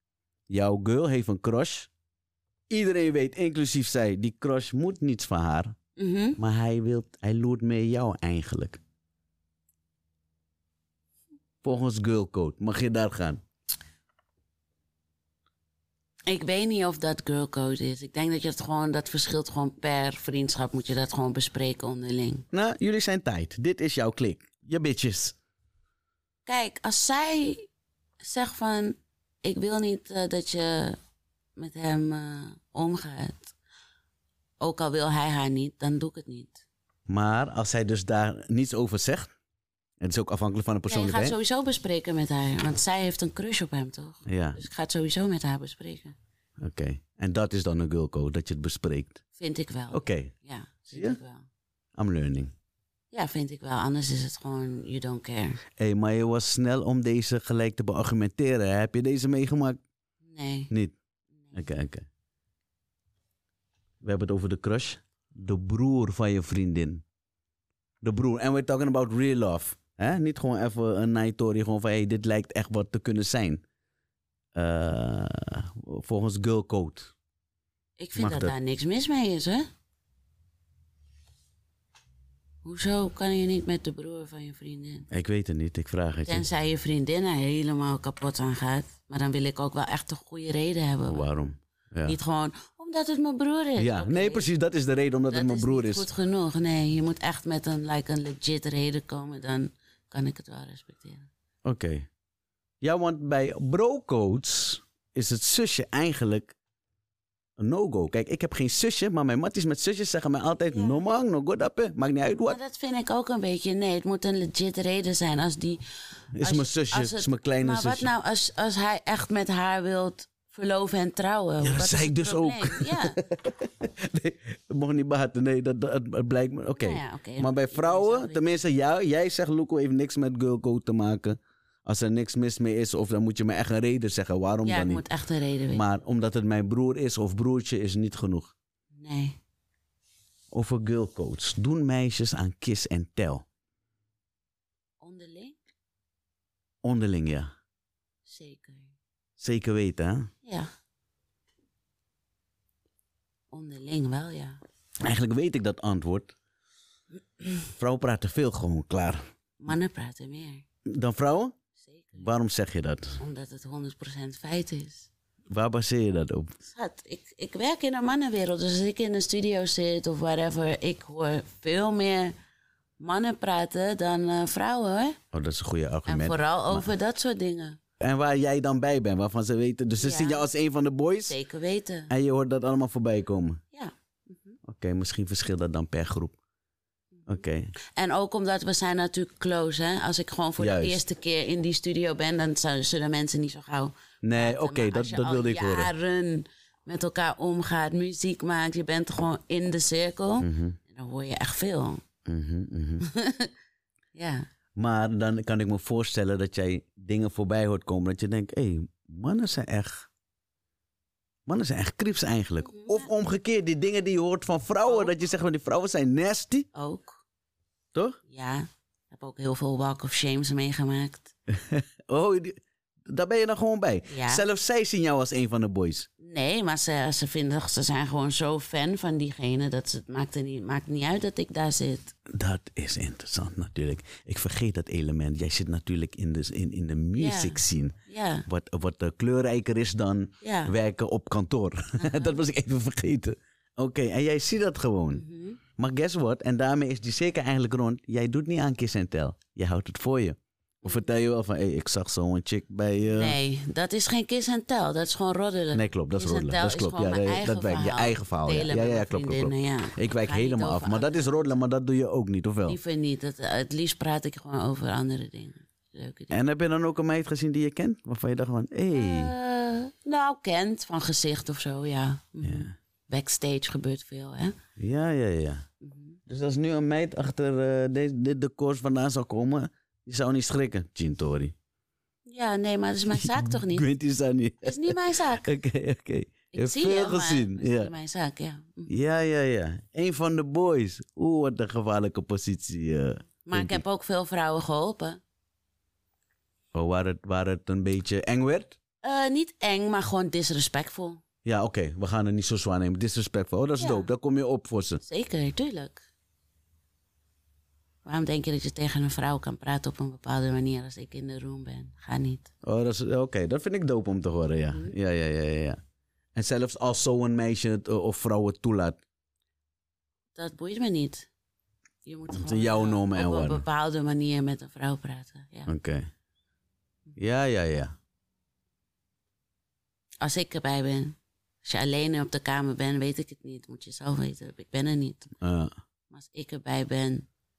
Jouw girl heeft een crush. Iedereen weet, inclusief zij, die crush moet niets van haar. Mhm. Maar hij, wil, hij loert mee jou eigenlijk. Volgens girlcode mag je daar gaan. Ik weet niet of dat girlcode is. Ik denk dat je het gewoon, dat verschilt gewoon per vriendschap, moet je dat gewoon bespreken onderling. Nou, jullie zijn tijd. Dit is jouw klik. Je bitches. Kijk, als zij zegt van, ik wil niet eh, dat je met hem eh, omgaat, ook al wil hij haar niet, dan doe ik het niet. Maar als hij dus daar niets over zegt. Het is ook afhankelijk van de Ja, je gaat persoonlijkheid. het sowieso bespreken met haar, want zij heeft een crush op hem, toch? Ja, Dus ik ga het sowieso met haar bespreken. oké. En dat is dan een girlcode, dat je het bespreekt. Vind ik wel. Oké, Ja, vind je? ik wel. I'm learning. Ja, vind ik wel. Anders is het gewoon, you don't care. Hé, hey, maar je was snel om deze gelijk te beargumenteren. hè? Heb je deze meegemaakt? Nee. Niet? Oké, oké. We hebben het over de crush. De broer van je vriendin. De broer. En we're talking about real love. hè? Niet gewoon even een night story. Gewoon van, hey, dit lijkt echt wat te kunnen zijn. Eh, volgens Girl Code. Ik vind Mag dat dat? daar niks mis mee is, hè? Hoezo kan je niet met de broer van je vriendin? Ik weet het niet, ik vraag het je. Tenzij je vriendin er helemaal kapot aan gaat. Maar dan wil ik ook wel echt een goede reden hebben. Waarom? Ja. Niet gewoon omdat het mijn broer is. ja, Oké, nee, precies. Dat is de reden omdat Dat het mijn broer niet is. goed genoeg. Nee, je moet echt met een, like, een legit reden komen. Dan kan ik het wel respecteren. Oké. Ja, want bij brocodes is het zusje eigenlijk een no-go. Kijk, ik heb geen zusje, maar mijn matties met zusjes zeggen mij altijd... Ja. No man, no good up, eh. maakt niet uit Maar wat. dat vind ik ook een beetje. Nee, het moet een legit reden zijn. Als die Is Als- mijn zusje, als het- is mijn kleine maar zusje. wat nou als, als hij echt met haar wilt verloven en trouwen? dat Wat zei is ik het dus probleem? ook. Ja, nee, het mocht niet baten, nee, dat, dat, het blijkt me... Oké, Nou ja, oké, maar dan bij moet je zelf vrouwen, weten. tenminste, jou, jij zegt... Loeko heeft niks met girlcode te maken. Als er niks mis mee is, of dan moet je me echt een reden zeggen. Waarom ja dan ik niet? moet echt een reden weten. Maar omdat het mijn broer is of broertje is niet genoeg. Nee. Over girlcodes. Doen meisjes aan kiss en tel. Onderling? Onderling, ja. Zeker. Zeker weten, hè? Ja. Onderling wel, ja. Eigenlijk weet ik dat antwoord. Vrouwen praten veel gewoon klaar. Mannen praten meer. Dan vrouwen? Zeker. Waarom zeg je dat? Omdat het 100% feit is. Waar baseer je dat op? Schat, ik, ik werk in een mannenwereld. Dus als ik in een studio zit of whatever, ik hoor veel meer mannen praten dan eh, vrouwen hoor. Oh, dat is een goede En argument. vooral over dat soort dingen. En waar jij dan bij bent, waarvan ze weten. Dus ze Ja. zien jou als een van de boys. Zeker weten. En je hoort dat allemaal voorbij komen. Ja. Oké, misschien verschilt dat dan per groep. Oké. En ook omdat we zijn natuurlijk close, hè. Als ik gewoon voor Juist. de eerste keer in die studio ben, dan zou- zullen mensen niet zo gauw... Nee, oké, Maar dat, als je dat al wilde ik horen. jaren met elkaar omgaat, muziek maakt, je bent gewoon in de cirkel. Dan hoor je echt veel. Mhm, mhm. Ja. Maar dan kan ik me voorstellen dat jij dingen voorbij hoort komen. Dat je denkt, hé, mannen zijn echt... Mannen zijn echt krips eigenlijk. Mhm. Of omgekeerd, die dingen die je hoort van Oh. vrouwen. Dat je zegt, van die vrouwen zijn nasty, Ook. toch? Ja. Ik heb ook heel veel walk of shames meegemaakt. Oh, die- Daar ben je dan gewoon bij. Ja. Zelfs zij zien jou als een van de boys. Nee, maar ze, ze, vinden, ze zijn gewoon zo fan van diegene dat ze, het maakt, er niet, maakt niet uit dat ik daar zit. Dat is interessant natuurlijk. Ik vergeet dat element. Jij zit natuurlijk in de, in, in de music scene. Ja, Wat, wat eh, kleurrijker is dan ja. werken op kantoor. dat was ik even vergeten. Oké, en jij ziet dat gewoon. Mhm. Maar guess what? En daarmee is die zeker eigenlijk rond. Jij doet niet aan kiss en tel. Jij houdt het voor je. Of vertel je wel van, hé, ik zag zo'n chick bij... eh, Nee, dat is geen kiss en tel. Dat is gewoon roddelen. Nee, klopt. Dat is Kiss en roddelen. tel Dat is is klopt. gewoon mijn ja, eigen dat werkt. Je verhaal. eigen verhaal. Ja, Delen ja, met ja, mijn klopt, klopt, klopt. vriendinnen, ja. Ik wijk Ga niet helemaal af. over Maar dat is roddelen, maar dat doe je ook niet, of wel? Liever niet. Dat, eh, het liefst praat ik gewoon over andere dingen. Leuke dingen. En heb je dan ook een meid gezien die je kent? Waarvan je dacht van, hé... Eh, nou, kent van gezicht of zo, ja. Mhm. Ja. Backstage gebeurt veel, hè? Ja, ja, ja. Mhm. Dus als nu een meid achter eh, deze, dit decor vandaan zou komen, die zou niet schrikken. Chintori. Ja, nee, maar dat is mijn zaak toch niet? Quinty zou niet. Dat is niet mijn zaak. Oké, oké. Je Ik hebt zie veel je, maar gezien. dat is niet Ja. mijn zaak, ja. Mhm. ja, ja, ja. Een van de boys. Oeh, wat een gevaarlijke positie. eh. Maar ik heb ook veel vrouwen geholpen. Oh, waar, het, waar het een beetje eng werd? Eh, niet eng, maar gewoon disrespectvol. Ja, oké. We gaan het niet zo zwaar nemen. Disrespectful. Oh, dat is Ja. dope. Daar kom je op voor ze. Zeker, tuurlijk. Waarom denk je dat je tegen een vrouw kan praten op een bepaalde manier als ik in de room ben? Ga niet. Oh, dat is oké. Dat vind ik dope om te horen, ja. Mhm. Ja, ja, ja, ja. ja. En zelfs als zo'n meisje het, eh, of vrouw het toelaat, Dat boeit me niet. Je moet is gewoon jouw eh, normen en op een waarden. bepaalde manier met een vrouw praten. Ja. Oké. Ja, ja, ja. Als ik erbij ben. Als je alleen op de kamer bent, weet ik het niet. Moet je zelf weten. Ik ben er niet. Eh, Maar als ik erbij ben,